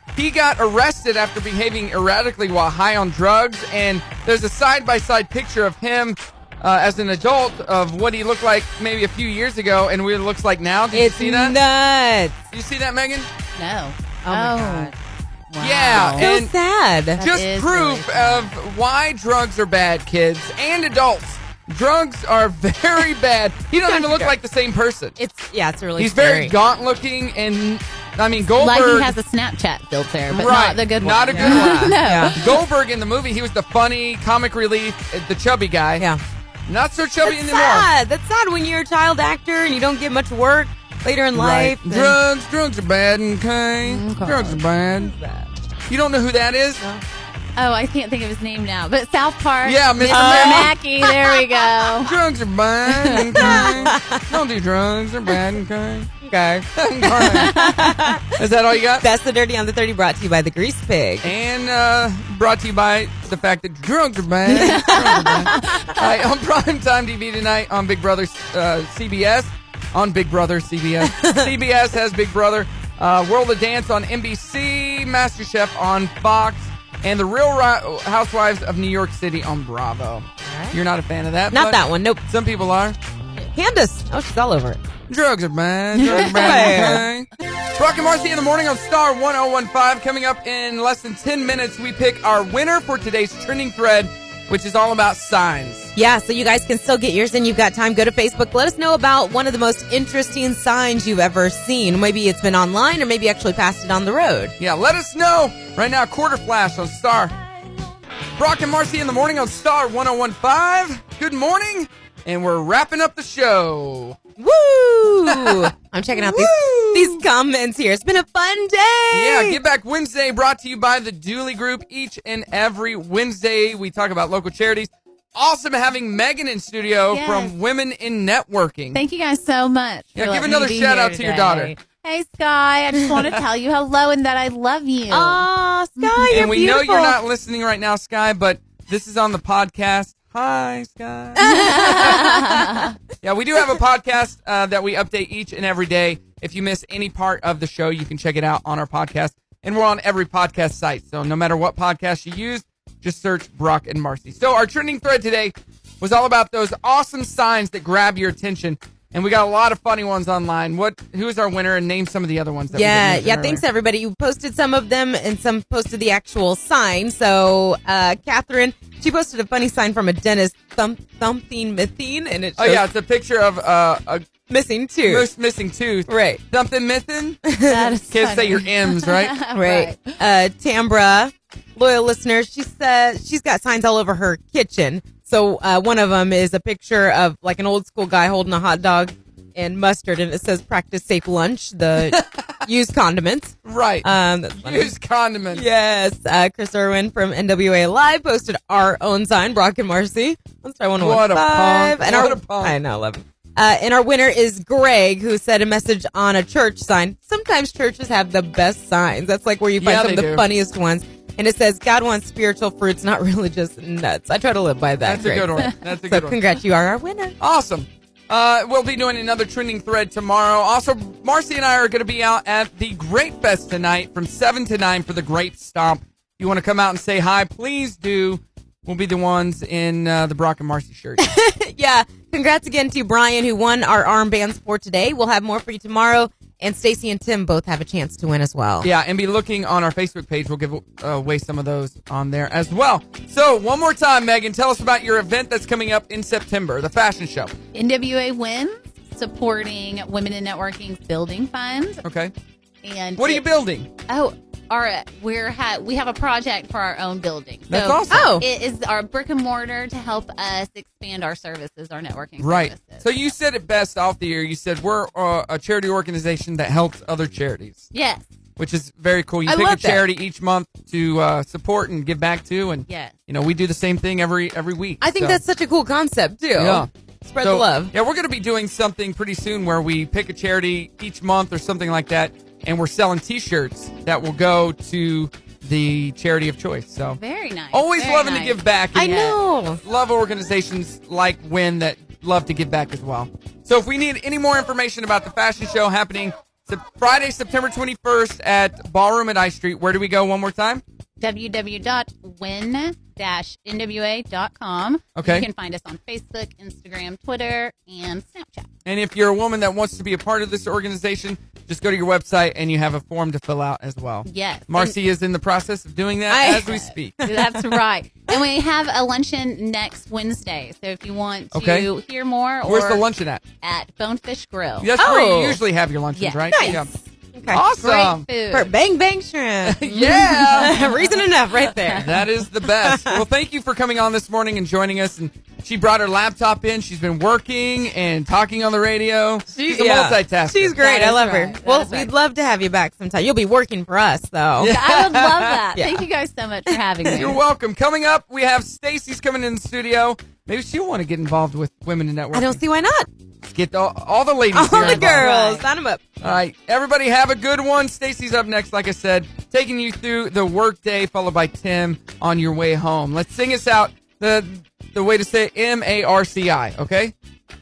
he got arrested after behaving erratically while high on drugs. And there's a side by side picture of him uh, as an adult of what he looked like maybe a few years ago and what he looks like now. Did It's you see that? nuts. Did you see that, Megan? No. Oh, my wow. Yeah, So And- sad. That Just is proof really of why drugs are bad, kids and adults. Drugs are very bad. He doesn't even look like the same person. It's yeah, it's really He's scary. very gaunt looking, and I mean like Goldberg. he has a Snapchat filter, but Right. not the good one. Not a good one. no. Yeah. Goldberg in the movie, he was the funny comic relief, uh, the chubby guy. Yeah. not so chubby That's anymore. sad. That's sad when you're a child actor and you don't get much work later in life. Right. and- Drugs, drugs are bad. Okay, Okay. drugs are bad. You don't know who that is? Oh, I can't think of his name now. But South Park. Yeah, Mr. Mr. Mackey. Mackey. There we go. Drugs are bad. Okay, don't do drugs. They're bad. Okay, okay. Okay. is that all you got? That's the Dirty on the 30 brought to you by the Grease Pig. And uh, brought to you by the fact that drunk man. All right, on primetime TV tonight on Big Brother uh, CBS. On Big Brother CBS. CBS has Big Brother. Uh, World of Dance on NBC. MasterChef on Fox. And The Real Ri- Housewives of New York City on Bravo. You're not a fan of that? Not but that one. Nope. Some people are. Candace. Oh, she's all over it. Drugs are bad. Drugs are bad. okay. Brock and Marcy in the morning on Star 1015. Coming up in less than 10 minutes, we pick our winner for today's trending thread, which is all about signs. Yeah, so you guys can still get yours in. You've got time. Go to Facebook. Let us know about one of the most interesting signs you've ever seen. Maybe it's been online or maybe you actually passed it on the road. Yeah, let us know right now. Quarter flash on Star. Brock and Marcy in the morning on Star 1015. Good morning. And we're wrapping up the show. Woo! I'm checking out these, Woo! these comments here. It's been a fun day. Yeah, Get Back Wednesday brought to you by the Dooley Group. Each and every Wednesday, we talk about local charities. Awesome having Megan in studio Yes. from Women in Networking. Thank you guys so much. Yeah, for give letting another me be shout here out to your daughter. today. Hey, Sky. I just want to tell you hello and that I love you. Oh, Aw, Sky, you're Mm-hmm. and we beautiful. know you're not listening right now, Sky, but this is on the podcast. Hi, Sky. yeah, we do have a podcast uh, that we update each and every day. If you miss any part of the show, you can check it out on our podcast. And we're on every podcast site. So no matter what podcast you use, just search Brock and Marcy. So our trending thread today was all about those awesome signs that grab your attention. And we got a lot of funny ones online. What? Who is our winner? And name some of the other ones. That Yeah, we didn't mention yeah. earlier. Thanks everybody. You posted some of them, and some posted the actual sign. So, uh, Catherine, she posted a funny sign from a dentist, thump, thumping methine, and it's Oh yeah, it's a picture of uh, a missing too. Moose missing tooth. Right. Something missing. That is Kids funny. say your M's, right? right. Uh, Tambra, loyal listener, she says she's got signs all over her kitchen. So uh, one of them is a picture of like an old school guy holding a hot dog and mustard, and it says "Practice safe lunch." The used condiments. Right. Um, that's funny. Use condiments. Yes, uh, Chris Irwin from NWA Live posted our own sign, Brock and Marcy. On Star One What a punk. And What our, a punk. I know, love him. Uh, and our winner is Greg, who said a message on a church sign. Sometimes churches have the best signs. That's like where you find Yeah, some of they the do. funniest ones. And it says, "God wants spiritual fruits, not religious nuts." I try to live by that. That's Greg. a good one. That's a So, good one. congrats, you are our winner. Awesome. Uh, we'll be doing another trending thread tomorrow. Also, Marcy and I are going to be out at the Grape Fest tonight from 7 to 9 for the Grape Stomp. If you want to come out and say hi, please do. will be the ones in uh, the Brock and Marcy shirt. yeah. Congrats again to Brian who won our armbands for today. We'll have more for you tomorrow. And Stacy and Tim both have a chance to win as well. yeah, and be looking on our Facebook page. We'll give uh, away some of those on there as well. So, one more time, Megan, tell us about your event that's coming up in September, the fashion show. NWA wins supporting Women in Networking's building fund. Okay. And What are you it- building? Oh, all right. We're ha- we have a project for our own building. So That's awesome. Oh. It is our brick and mortar to help us expand our services, our networking Right. services. So, you said it best off the air. You said we're uh, a charity organization that helps other charities, yes, which is very cool. You I pick a love that. charity each month to uh, support and give back to. And, yes. you know, we do the same thing every every week. I think So- that's such a cool concept too. Yeah. Spread So, the love. Yeah, we're going to be doing something pretty soon where we pick a charity each month or something like that, and we're selling T-shirts that will go to the charity of choice. So Very nice. always Very loving to nice. give back. I and know. Love organizations like Win that love to give back as well. So if we need any more information about the fashion show happening Sep- Friday, September 21st at Ballroom at I Street, where do we go one more time? www.win-nwa.com. Okay. You can find us on Facebook, Instagram, Twitter, and Snapchat. And if you're a woman that wants to be a part of this organization, just go to your website and you have a form to fill out as well. Yes. Marcy is in the process of doing that I- as we speak. And- That's right. And we have a luncheon next Wednesday. So if you want to Okay. hear more or Where's the luncheon at? at Bonefish Grill. That's where Oh. you usually have your luncheons, Yeah. right? Nice. Okay. Awesome. Great For food. bang bang shrimp. Yeah. Reason enough right there. That is the best. well, thank you for coming on this morning and joining us. And she brought her laptop in. She's been working and talking on the radio. She's a yeah. multitasker. She's great. That I is love right. her. That Well, is right. we'd love to have you back sometime. You'll be working for us though. I would love that. Yeah. Thank you guys so much for having me. You're welcome. Coming up, we have Stacy's coming in the studio. Maybe she'll want to get involved with women in networking. I don't see why not. get the, all the ladies. All here the involved. girls. Sign them up. All right, everybody have a good one. Stacy's up next, like I said, taking you through the workday, followed by Tim on your way home. Let's sing us out the the way to say M A R C I. Okay.